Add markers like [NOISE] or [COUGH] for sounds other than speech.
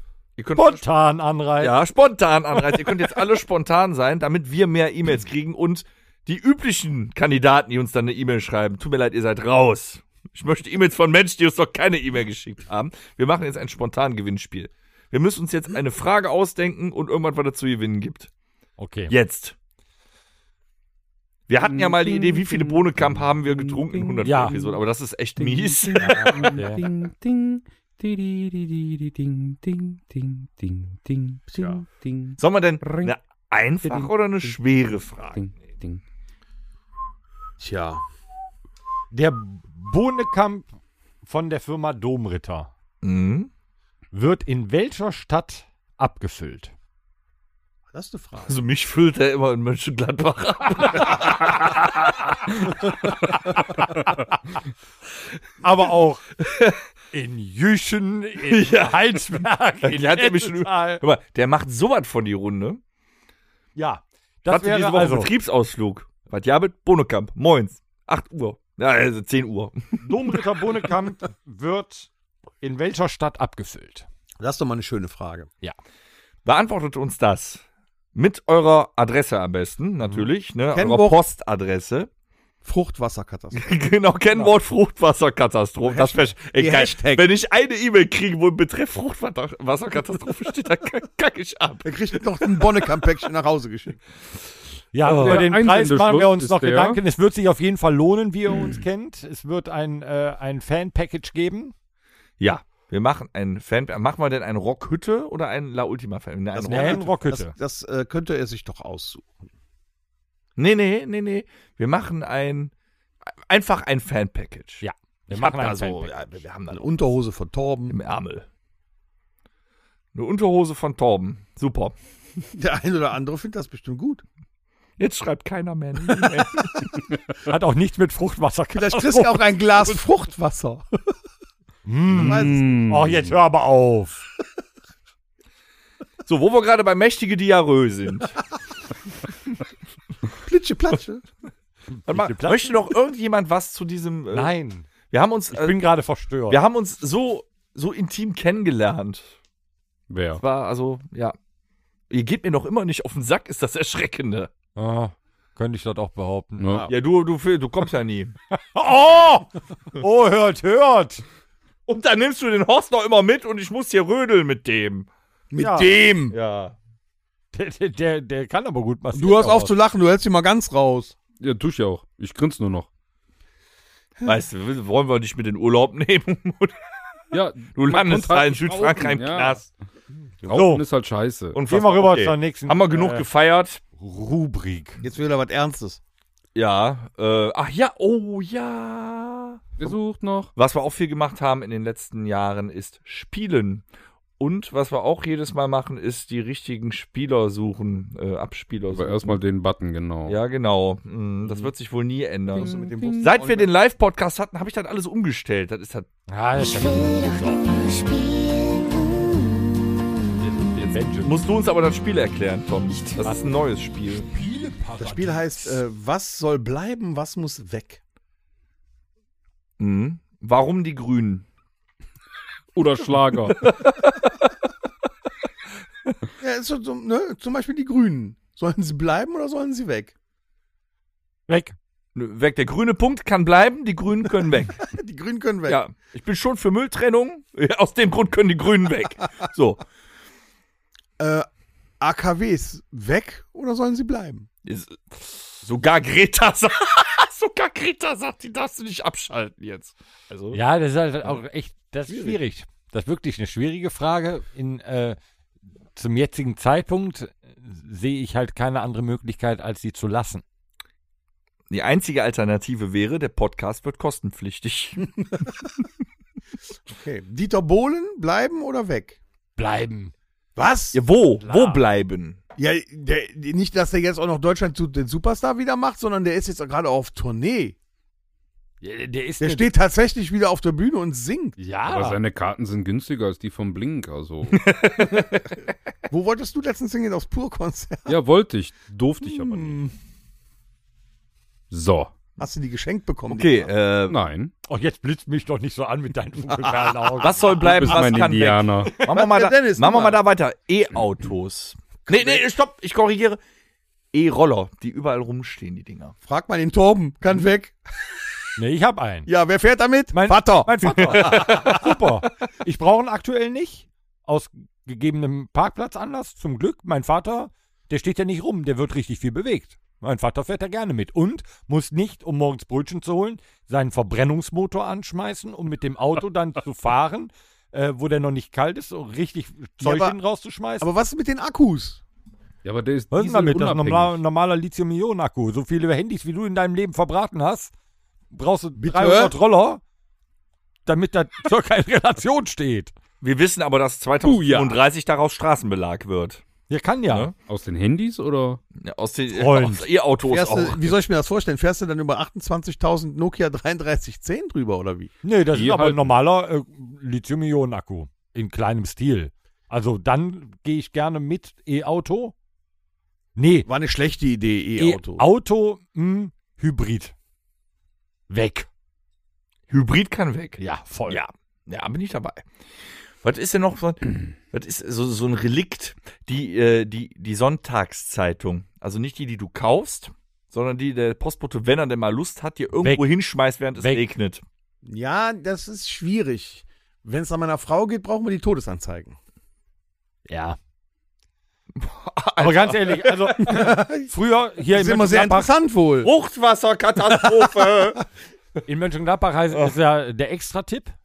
Ihr könnt Spontan anreißen. ja, spontan Anreiz. Ihr könnt [LAUGHS] jetzt alle spontan sein, damit wir mehr E-Mails kriegen und die üblichen Kandidaten, die uns dann eine E-Mail schreiben. Tut mir leid, ihr seid raus. Ich möchte E-Mails von Menschen, die uns noch keine E-Mail geschickt haben. Wir machen jetzt ein spontan Gewinnspiel. Wir müssen uns jetzt eine Frage ausdenken und irgendwann was dazu gewinnen gibt. Okay. Jetzt. Wir hatten ja mal die Idee, wie viele Bohnenkamp haben wir getrunken in 100 Ja. Episoden, aber das ist echt mies. Ja. Ding, ding, di, di, di, di, di, ding, ding, ding, ding, ding, ding, ding, [LAUGHS] Sollen wir denn eine einfache oder eine schwere Frage? ding, ding. Tja. Der Bohnekamp von der Firma Domritter Mhm. wird in welcher Stadt abgefüllt? Das ist eine Frage. Also mich füllt er immer [LAUGHS] in Mönchengladbach ab. Aber [LAUGHS] auch in Jüchen, in Heinsberg, in Die hat er mich schon Nettetal. Hör mal, der macht sowas von die Runde. Ja, Das das Hatte diese wäre Woche also Betriebsausflug. Was ja mit Bonekamp. Moins. 8 Uhr. Ja, also 10 Uhr. [LAUGHS] Domritter Bohnekamp wird in welcher Stadt abgefüllt? Das ist doch mal eine schöne Frage. Beantwortet uns das. Mit eurer Adresse am besten, natürlich, ne? Eurer Kennwort- Postadresse. [LAUGHS] Fruchtwasserkatastrophe. [LAUGHS] genau, Kennwort Fruchtwasserkatastrophe. Das wär, ey, die geil. Hashtag. Wenn ich eine E-Mail kriege, wo im Betreff Fruchtwasserkatastrophe steht, dann [LAUGHS] kacke ich ab. Er kriegt noch ein Bonnekamp-Päckchen nach Hause geschickt. Ja, Oh. über Der den Preis machen Einsendeschluss wir uns ist noch der- Gedanken. Es wird sich auf jeden Fall lohnen, wie ihr uns kennt. Es wird ein, äh, ein Fan-Package geben. Ja, wir machen einen Fan. Machen wir denn einen Rockhütte oder einen La Ultima Fan? Nein, Das- Rock- Nein, Rockhütte. Das, das äh, könnte er sich doch aussuchen. Nee, nee, nee, nee. Wir machen ein einfach ein Fan Package. Ja, wir wir machen machen ein da so, Fan-Package. ja, wir wir haben da Eine Unterhose von Torben. im Ärmel. Eine Unterhose von Torben. Super. [LAUGHS] Der ein oder andere findet das bestimmt gut. Jetzt schreibt keiner mehr. eine E-Mail. Hat auch nichts mit Fruchtwasserkatastrophe. Vielleicht kriegst du auch ein [LAUGHS] Glas Fruchtwasser. Man weiß es Hm. nicht. Oh, jetzt hör aber auf. [LAUGHS] so, wo wir gerade bei mächtige Diarrhoe sind. Plitsche, [LAUGHS] platsche. Warte mal, Platte? möchte noch irgendjemand was zu diesem äh, Nein, Wir haben uns ich äh, bin gerade verstört. wir haben uns so so intim kennengelernt. Wer? War also ja. Ihr geht mir noch immer nicht auf den Sack, ist das erschreckende. Ah, könnte ich das auch behaupten. Ja. Ja, du du du kommst ja nie. Oh! Oh, hört, hört! [LAUGHS] Und dann nimmst du den Horst noch immer mit und ich muss hier rödeln mit dem. Mit Ja. dem. Ja. Der, der- der, der kann aber gut massieren. Du hörst auf aber- zu lachen, du hältst ihn mal ganz raus. Ja, tu ich ja auch. Ich grinse nur noch. Weißt du, wollen wir dich mit in Urlaub [LAUGHS] nehmen? Ja, halt Du landest da in Südfrankreich Südfrankreich im Knast. Rauchen ist halt scheiße. Gehen wir rüber Okay. zur nächsten Haben wir genug äh, gefeiert? Rubrik. Jetzt will er was Ernstes. Ja. Äh, ach ja, oh ja. Er sucht noch. Was wir auch viel gemacht haben in den letzten Jahren ist Spielen. Und was wir auch jedes Mal machen, ist die richtigen Spieler suchen, äh, Abspieler Aber suchen. erstmal den Button, genau. ja, genau. Mm, Das wird sich wohl nie ändern. Mhm. Mit dem Bus. Seit wir den Live-Podcast hatten, habe ich das alles umgestellt. Das ist halt- das Ja, Ah, das Ich ist will doch nicht mehr spielen. Musst du uns aber das Spiel erklären, Tom. Das ist ein neues Spiel. Das Spiel heißt, äh, was soll bleiben, was muss weg? Mhm. Warum die Grünen? Oder Schlager. Ja, ist so, so, ne? Zum Beispiel die Grünen. Sollen sie bleiben oder sollen sie weg? [LAUGHS] Weg. Nö, Weg. Der grüne Punkt kann bleiben, die Grünen können weg. Die Grünen können [LAUGHS] weg. ja, ich bin schon für Mülltrennung. [LAUGHS] Aus dem Grund können die Grünen weg. So. Äh, AKWs weg oder sollen sie bleiben? Ist- Sogar Greta sagt, [LAUGHS] sogar Greta sagt, die darfst du nicht abschalten jetzt. Also, Ja, das ist halt auch echt, das ist schwierig. Das ist wirklich eine schwierige Frage. In, äh, zum jetzigen Zeitpunkt äh, sehe ich halt keine andere Möglichkeit, als sie zu lassen. die einzige Alternative wäre, der Podcast wird [LAUGHS] kostenpflichtig. Okay. Dieter Bohlen bleiben oder weg? Bleiben. Was? Ja, wo? Klar. Wo bleiben? Ja, der, nicht, dass der jetzt auch noch Deutschland zu den Superstar wieder macht, sondern der ist jetzt auch gerade auf Tournee. Ja, der ist Der eine- steht tatsächlich wieder auf der Bühne und singt. Aber Ja, seine Karten sind günstiger als die von Blink, also. Wo wolltest du letztens hingehen? Aufs Pur-Konzert? ja, wollte ich, durfte ich aber nicht. So. Hast du die geschenkt bekommen? Okay, die Karten? äh, Nein. oh, jetzt blitzt mich doch nicht so an mit deinen funkelperlen Augen. was soll Ah, Du bleiben, bist was mein kann weg? Indianer. [LAUGHS] Machen wir mal, Ja, da, Dennis, machen wir mach mal mal. da weiter. E-Autos. Nee, nee, stopp, ich korrigiere. E-Roller, die überall rumstehen, die Dinger. Frag mal den Torben. Kann weg. Nee, ich habe einen. Ja, wer fährt damit? Mein- Vater. Mein Vater. Super. Ich brauche ihn aktuell nicht. Aus gegebenem Parkplatzanlass, zum Glück. Mein Vater, der steht ja nicht rum, der wird richtig viel bewegt. Mein Vater fährt da gerne mit und muss nicht, um morgens Brötchen zu holen, seinen Verbrennungsmotor anschmeißen, um mit dem Auto dann zu fahren, äh, wo der noch nicht kalt ist, um richtig Zeug aber- hinten rauszuschmeißen. Aber was ist mit den Akkus? Ja, aber der ist Was ist denn damit? Das ist ein dieselunabhängig. normal, normaler Lithium-Ionen-Akku. So viele Handys, wie du in deinem Leben verbraten hast, brauchst du Bitte? 300 Roller, damit das [LAUGHS] circa in Relation steht. Wir wissen aber, dass 2035 daraus Straßenbelag wird. Ja, kann ja. Ne? Aus den Handys oder? Ja, Aus den Freund. aus E-Autos Fährst Oh, auch. du, wie soll ich mir das vorstellen? Fährst du dann über 28.000 Nokia 3310 drüber oder wie? Nee, das Die ist aber halten. ein normaler äh, Lithium-Ionen-Akku. In kleinem Stil. Also dann gehe ich gerne mit E-Auto. Nee, War eine schlechte Idee, E-Auto. E-Auto, hm, Hybrid. Weg. Hybrid kann weg. Ja, voll. Ja, ja, bin ich dabei. Was ist denn noch so, was ist so, so ein Relikt? Die, äh, die, die Sonntagszeitung. Also nicht die, die du kaufst, sondern die der Postbote, wenn er denn mal Lust hat, dir irgendwo Weg. hinschmeißt, während es Weg. regnet. ja, das ist schwierig. Wenn es an meiner Frau geht, brauchen wir die Todesanzeigen. Ja. Aber ganz ehrlich, also früher hier in Das ist immer sehr Mönchengladbach, interessant wohl. Fruchtwasserkatastrophe! in Mönchengladbach heißt ist ja der Extra-Tipp. Oh.